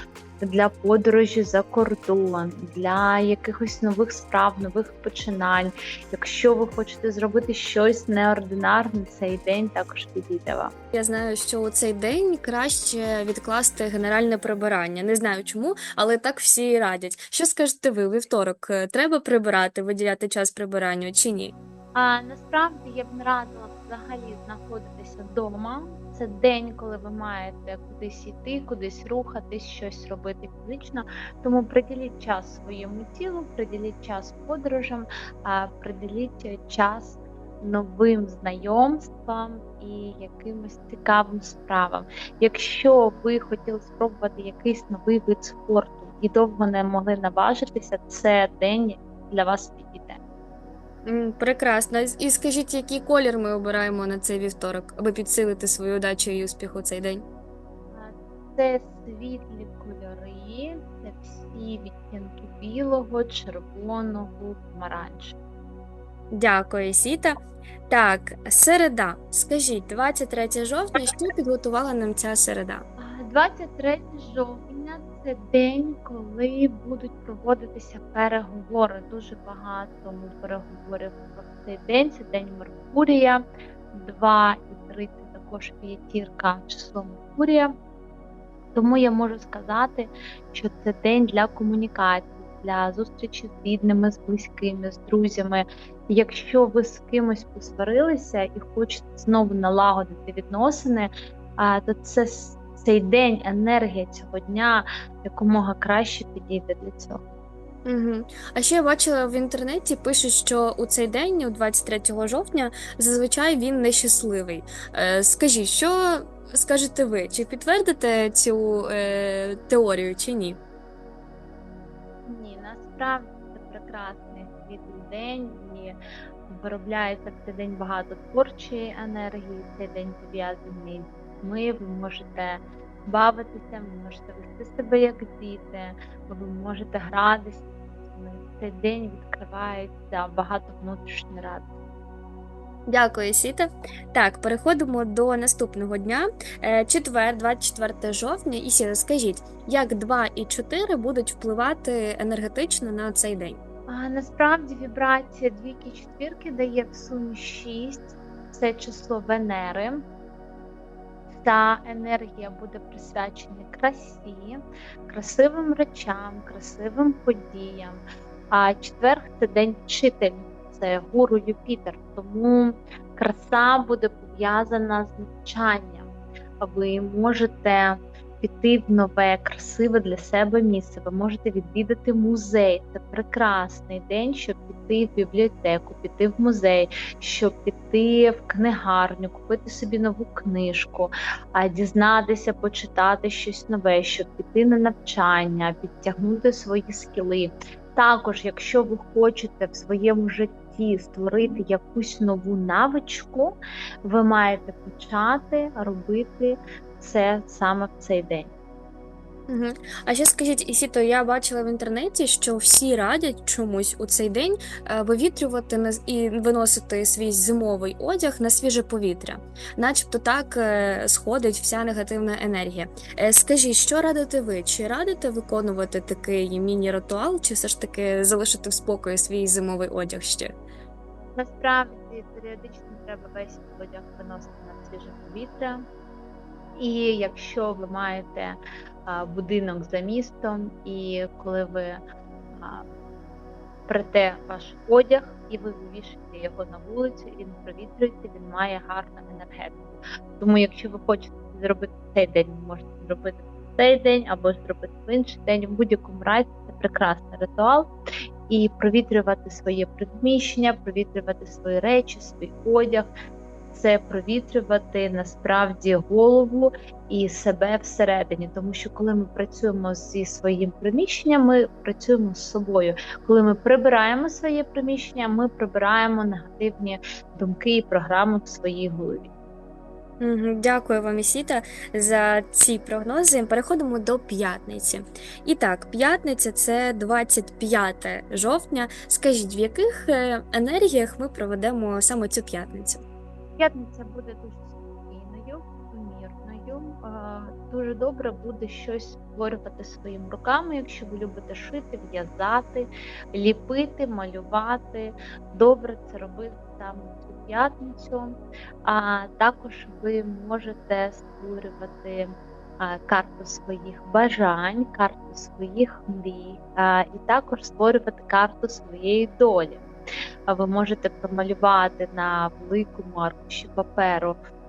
для подорожі за кордон, для якихось нових справ, нових починань. Якщо ви хочете зробити щось неординарне, цей день також підійде вам. Я знаю, що у цей день краще відкласти генеральне прибирання. Не знаю чому, але так всі радять. Що скажете ви? у Вівторок е, треба прибирати, виділяти час прибиранню чи ні? А насправді я б не радила взагалі знаходитися вдома. Це день, коли ви маєте кудись йти, кудись рухатись, щось робити фізично. Тому приділіть час своєму тілу, приділіть час подорожам, приділіть час новим знайомствам і якимось цікавим справам. Якщо ви хотіли спробувати якийсь новий вид спорту і довго не могли наважитися, це день для вас підійде. Прекрасно. І скажіть, який колір ми обираємо на цей вівторок, аби підсилити свою удачу і успіх у цей день? Це світлі кольори, це всі відтінки білого, червоного, помаранчевого. Дякую, Сіта. Так, середа. Скажіть, 23 жовтня, що підготувала нам ця середа? А, 23 жовтня це день, коли будуть проводитися переговори. Дуже багато переговорів в цей день. Це день Меркурія. 2 і 3 це також п'ятірка число Меркурія. Тому я можу сказати, що це день для комунікації, для зустрічі з рідними, з близькими, з друзями. Якщо ви з кимось посварилися і хочете знову налагодити відносини, то це цей день, енергія цього дня якомога краще підійде для цього. Угу. А ще я бачила в інтернеті, пишуть, що у цей день, у 23 жовтня, зазвичай він нещасливий. Е, скажіть, що скажете ви? Чи підтвердите цю е, теорію, чи ні? Ні, насправді це прекрасний світлий день і виробляється в цей день багато творчої енергії. Цей день пов'язаний з дітьми. Ви можете бавитися, ви можете вести себе як діти, ви можете гратися. цей день відкривається багато внутрішньої радості. Дякую, Сіта. Так, переходимо до наступного дня. Е, Четвер, 24 жовтня. І Сіта, скажіть, як 2 і 4 будуть впливати енергетично на цей день? А, насправді вібрація двійки четвірки дає в сумі 6. Це число Венери. Ця енергія буде присвячена красі, красивим речам, красивим подіям. А четверг це день вчитель, це гуру Юпітер. Тому краса буде пов'язана з навчанням. Ви можете піти в нове, красиве для себе місце. Ви можете відвідати музей. Це прекрасний день, щоб піти в бібліотеку, піти в музей, щоб піти в книгарню, купити собі нову книжку, дізнатися, почитати щось нове, щоб піти на навчання, підтягнути свої скіли. Також, якщо ви хочете в своєму житті створити якусь нову навичку, ви маєте почати робити це саме в цей день. Угу. А ще скажіть, Ісіто, я бачила в інтернеті, що всі радять чомусь у цей день е, вивітрювати і виносити свій зимовий одяг на свіже повітря, начебто так е, сходить вся негативна енергія. Е, Скажіть, що радите ви? Чи радите виконувати такий міні-ритуал, чи все ж таки залишити в спокої свій зимовий одяг ще? Насправді періодично треба весь одяг виносити на свіже повітря. І якщо ви маєте будинок за містом, і коли ви прете ваш одяг і ви вивішуєте його на вулицю, він провітрюється, він має гарну енергетику. Тому, якщо ви хочете зробити цей день, ви можете зробити цей день або зробити в інший день. В будь-якому разі це прекрасний ритуал. І провітрювати своє приміщення, провітрювати свої речі, свій одяг, це провітрювати насправді голову і себе всередині. Тому що коли ми працюємо зі своїм приміщенням, ми працюємо з собою. Коли ми прибираємо своє приміщення, ми прибираємо негативні думки і програми в своїй голові. Дякую вам, Ісіта, за ці прогнози. Переходимо до п'ятниці. І так, п'ятниця це 25 жовтня. Скажіть, в яких е, енергіях ми проведемо саме цю п'ятницю? П'ятниця буде дуже спокійною, помірною. Дуже добре буде щось створювати своїми руками, якщо ви любите шити, в'язати, ліпити, малювати. Добре це робити саме цю п'ятницю. А також ви можете створювати карту своїх бажань, карту своїх мрій, і також створювати карту своєї долі. Ви можете промалювати на великому аркуші паперу